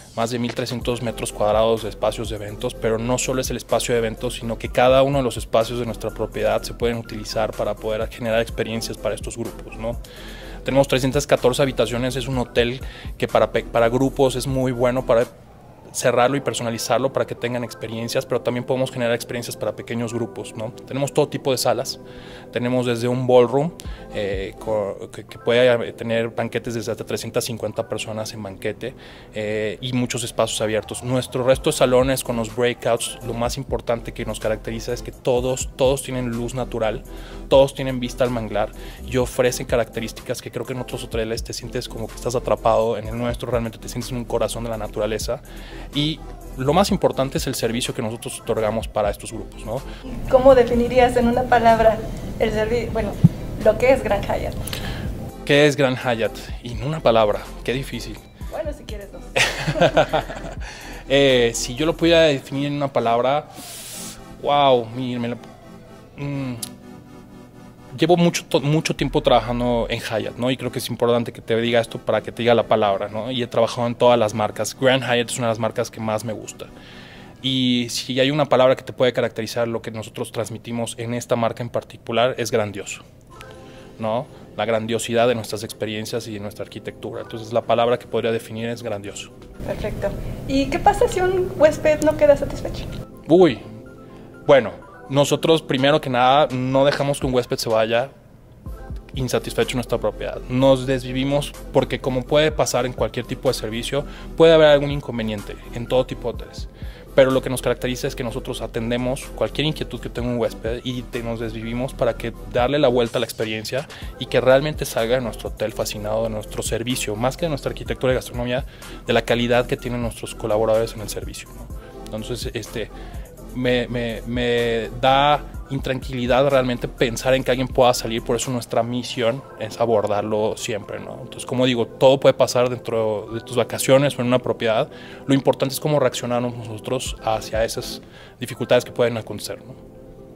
más de 1.300 metros cuadrados de espacios de eventos, pero no solo es el espacio de eventos, sino que cada uno de los espacios de nuestra propiedad se pueden utilizar para poder generar experiencias para estos grupos. ¿no? Tenemos 314 habitaciones, es un hotel que para, para grupos es muy bueno para cerrarlo y personalizarlo para que tengan experiencias, pero también podemos generar experiencias para pequeños grupos. ¿no? Tenemos todo tipo de salas, tenemos desde un ballroom eh, que, puede tener banquetes desde hasta 350 personas en banquete eh, y muchos espacios abiertos. Nuestro resto de salones con los breakouts, lo más importante que nos caracteriza es que todos, todos tienen luz natural, todos tienen vista al manglar y ofrecen características que creo que en otros hoteles te sientes como que estás atrapado, en el nuestro realmente te sientes en un corazón de la naturaleza y lo más importante es el servicio que nosotros otorgamos para estos grupos. ¿no? ¿Cómo definirías en una palabra el servicio, bueno, lo que es Gran Hyatt? ¿Qué es Gran Hyatt? Y en una palabra, qué difícil. Bueno, si quieres dos. Eh, si yo lo pudiera definir en una palabra, wow, mire, mm, llevo mucho, mucho tiempo trabajando en Hyatt, ¿no? Y creo que es importante que te diga esto para que te diga la palabra, ¿no? Y he trabajado en todas las marcas. Grand Hyatt es una de las marcas que más me gusta. Y si hay una palabra que te puede caracterizar lo que nosotros transmitimos en esta marca en particular, es grandioso, ¿no? La grandiosidad de nuestras experiencias y de nuestra arquitectura. Entonces la palabra que podría definir es grandioso. Perfecto. ¿Y qué pasa si un huésped no queda satisfecho? Uy, bueno, nosotros primero que nada no dejamos que un huésped se vaya insatisfechos en nuestra propiedad. Nos desvivimos porque como puede pasar en cualquier tipo de servicio, puede haber algún inconveniente en todo tipo de hoteles. Pero lo que nos caracteriza es que nosotros atendemos cualquier inquietud que tenga un huésped y te, nos desvivimos para que darle la vuelta a la experiencia y que realmente salga de nuestro hotel fascinado de nuestro servicio, más que de nuestra arquitectura y gastronomía, de la calidad que tienen nuestros colaboradores en el servicio. Entonces, este, me, me, me da intranquilidad realmente pensar en que alguien pueda salir, por eso nuestra misión es abordarlo siempre, ¿no? Entonces, como digo, todo puede pasar dentro de tus vacaciones o en una propiedad, lo importante es cómo reaccionamos nosotros hacia esas dificultades que pueden acontecer, ¿no?